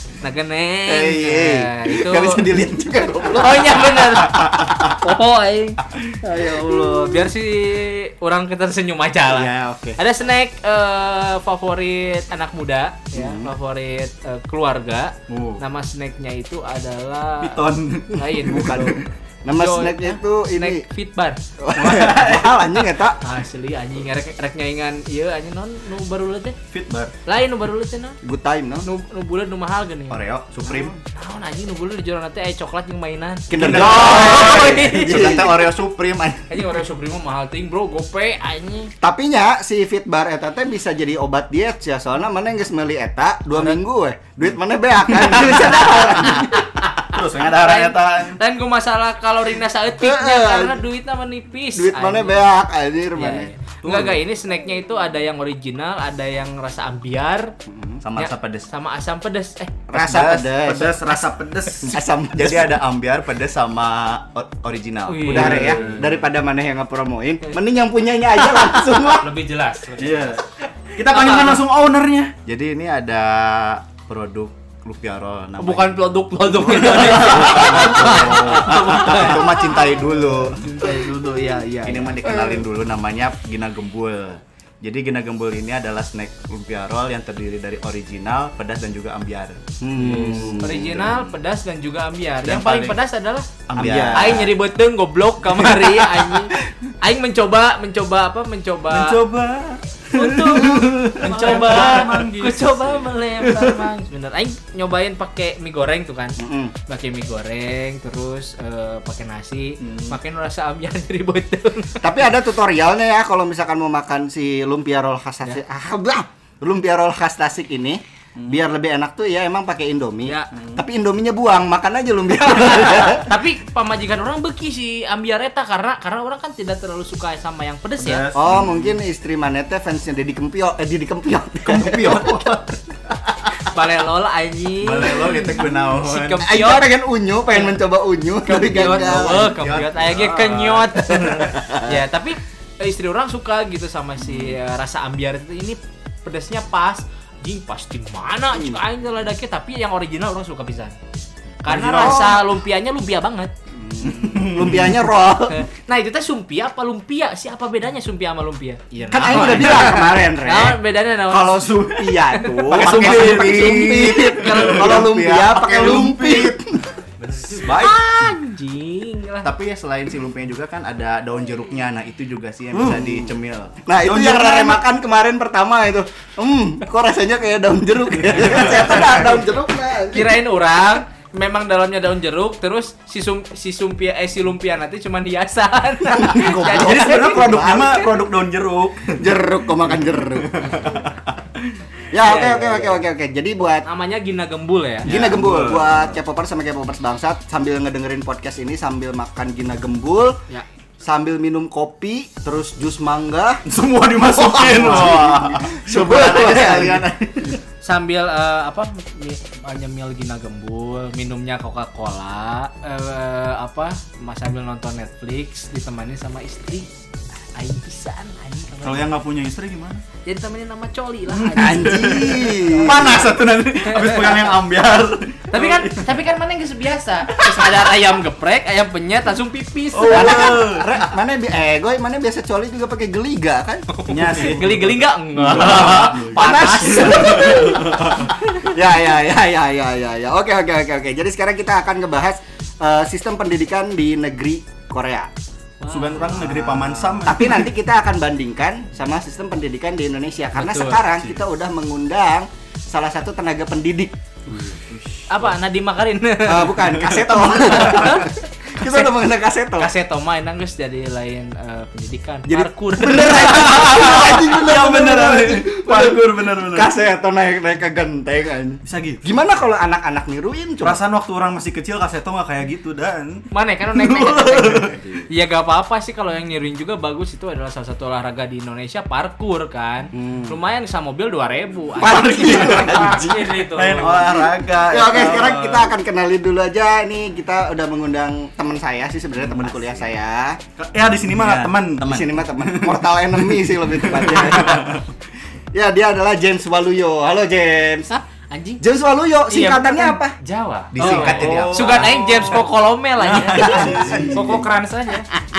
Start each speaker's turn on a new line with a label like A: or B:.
A: Nageneng
B: Eh, eh.
A: Ya, itu
B: Gak bisa dilihat juga goblok.
A: Oh iya bener Oh aing Ya Allah Biar si orang kita senyum aja lah
C: ya oke
A: Ada snack eh, favorit anak muda, ya, favorit eh, keluarga.
C: Oh.
A: Nama snacknya itu adalah
C: piton
A: Lain
B: Bukan. Nama
A: Yo, eh,
B: snacknya itu
A: snack
B: ini.
A: Fit Bar. Ah,
B: Mahal anjing eta.
A: Asli anjing rek rek nyaingan ieu anjing non nu baru teh.
C: fit bar
A: Lain nu baru teh non.
B: Good time no.
A: Nu nu bulan nu mahal gini.
C: oreo supreme
A: Naon anjing nu bulan di jorong teh aya eh, coklat jeung mainan.
B: Kinder
C: Kinder
B: Joy.
C: sudah teh oreo supreme anjing.
A: Anjing orang Supremo mahal ting bro, gope anjing.
B: Tapi nya si Fitbar eta teh bisa jadi obat diet ya soalnya mana geus meuli eta 2 minggu we. Duit mana beak kan. Bisa dahar.
C: terus nggak ada arahnya tan
A: Dan gue masalah kalorinya saeutiknya
B: Heeh.
A: karena duitnya menipis.
B: Duit mana
A: anjing.
B: beak anjir
A: Iya,
B: mana.
A: iya. Enggak enggak ini snacknya itu ada yang original, ada yang rasa ambiar,
D: sama
A: ya,
D: rasa pedes
A: sama asam pedas. Eh,
B: Rasa pedas.
C: pedas rasa pedas
B: Asam pedas.
D: jadi ada ambiar pedes sama o- original
A: Wih.
B: Udah Re, ya, daripada mana yang ngepromoin, mending yang punyanya aja langsung lah.
E: Lebih jelas. Lebih
C: iya kita tanyakan langsung ownernya
D: jadi ini ada produk Lupiaro namanya
A: bukan produk-produk Indonesia.
D: itu mah cintai dulu
C: dulu ya iya
D: ini mah dikenalin dulu namanya Gina Gembul jadi Gina Gembul ini adalah snack lumpia roll yang terdiri dari original, pedas dan juga ambiar.
B: Hmm.
C: Hmm.
A: original, pedas dan juga ambiar.
D: Dan
A: yang paling,
D: paling-
A: pedas adalah
C: Ya.
D: Ambiar.
A: aing nyeri beteng goblok kamari anjing. Aing mencoba mencoba apa? Mencoba
C: coba
A: untuk mencoba
E: Melempar manggis.
A: ku coba melempar manggis bener aing nyobain pakai mie goreng tuh kan pakai mie goreng terus eh, pakai nasi makin rasa ambiar dari botol
B: Tapi ada tutorialnya ya kalau misalkan mau makan si lumpia roll khas Tasik. Ah, blah! lumpia roll khas Tasik ini biar lebih enak tuh Hmm. ya emang pakai Indomie.
A: Ya.
B: Tapi Indominya buang, makan aja lumpia. roll.
A: tapi pamajikan orang beki si ambiar eta karena karena orang kan tidak terlalu suka sama yang pedes ya
C: Pedas.
B: oh, mungkin istri Manete fansnya Deddy Kempio, eh Deddy Kempio.
C: oh.
A: balelol anjing
D: Balelo
C: gitu.
D: itu kunaon.
A: si
B: Ayo
A: kempiot
B: pengen unyu, pengen mencoba unyu, tapi
A: kempiot oh
B: gagal.
A: kempiot aya ge kenyot ya tapi eh, istri orang suka gitu sama si eh, rasa ambiar itu ini pedasnya pas jing pasti mana jika aing ledaknya tapi yang original orang suka pisan karena
B: Original.
A: rasa lumpianya lumpia banget
B: Lumpianya roll.
A: Eh, nah itu teh sumpia apa lumpia sih apa bedanya sumpia sama lumpia
B: Kan Aing udah bilang kemarin, Re.
A: nah bedanya naon?
B: Kalau sumpia Iya, tuh
D: Pakai
B: pakai
D: sumpit.
B: pakai sumpit. Kalau kalau lumpia pakai lumpit.
D: Baik.
A: anjing lah
D: Tapi ya selain si lumpianya juga kan ada daun jeruknya. Nah, itu juga sih yang bisa dicemil.
B: Nah itu
C: Daun
B: yang
C: jeruk kan?
B: Rere
C: enak.
B: makan kemarin pertama itu Hmm, kok rasanya kayak daun jeruk ya?
C: Iya.
B: Saya tuh ada daun jeruk lah
A: kirain orang memang dalamnya daun jeruk terus si sum si sumpia eh si lumpia nanti cuman hiasan
B: Goblok.
C: jadi sebenarnya produknya mah produk daun jeruk
B: Jeruk, kok makan jeruk
C: Iya,
B: Ya oke oke oke oke oke Jadi buat
A: namanya Gina Gembul ya
B: Gina Gembul Buat K-popers sama K-popers bangsat Sambil ngedengerin podcast ini Sambil makan Gina Gembul
A: ya
B: Sambil minum kopi Terus jus mangga
C: semua dimasukin wah
B: Sebelah
D: aja sekalian.
A: sambil eh, apa mi- nyemil Gina Gembul minumnya Coca Cola apa mas sambil nonton Netflix ditemani sama istri Ayo pisan anjing
C: kalau yang nggak punya istri gimana
A: jadi temenin Ya, nama Coli lah anjing.
B: Anjing
C: panas satu nanti habis pegang yang ambiar
A: tapi kan tapi kan mana yang geus biasa terus ada ayam geprek ayam penyet langsung pipis
B: Karena kan Re, mana bi eh gue mana biasa coli juga pakai geliga kan?
C: nya Iya sih
A: Iya
C: Ah.
A: geli-geli enggak enggak
B: panas. ya ya ya ya ya ya ya. Oke oke oke oke. Jadi sekarang kita akan ngebahas eh, sistem pendidikan di negeri Korea.
C: sugan orang negeri paman sam
B: Tapi nanti kita akan bandingkan sama sistem pendidikan di Indonesia karena
A: Betul.
B: sekarang kita udah mengundang salah satu tenaga pendidik.
A: apa Nadiem Makarin
B: Eh, bukan Kaseto. kita udah mengundang Kaseto.
A: kaseto mah enak guys jadi lain eh, pendidikan
B: Jadi-
A: parkur
B: Bener anjing bener
C: ya bener
B: bener,
C: bener.
B: anjing.
C: parkur bener bener
B: Kaseto naik naik ke genteng anjing.
C: bisa gitu
B: Gimana kalau anak-anak niruin coba?
C: perasaan waktu orang masih kecil kaseto nggak kayak gitu dan
A: mana ya, kan naik naik
D: Iya.
A: ya gak apa-apa sih kalau yang niruin juga bagus itu adalah salah satu olahraga di Indonesia parkur kan
D: Hmm.
A: lumayan bisa mobil 2000
B: Parkir,
A: anjir itu Oh,
C: lain olahraga Gitu.
B: Ya,
A: Nah.
B: oke sekarang kita akan kenali dulu aja nih kita udah mengundang teman saya sih sebenarnya teman kuliah saya
C: ya di sini
D: Iya.
C: mah teman
B: di sini mah teman mortal enemy sih lebih tepatnya ya dia adalah James Waluyo halo James
A: Hah? anjing
B: James Waluyo
A: Iya,
B: singkatannya
A: bukan.
B: apa
E: Jawa.
D: Disingkat jadi apa?
A: Sugan aing James Kokolome lah ya.
E: Koko keren saja.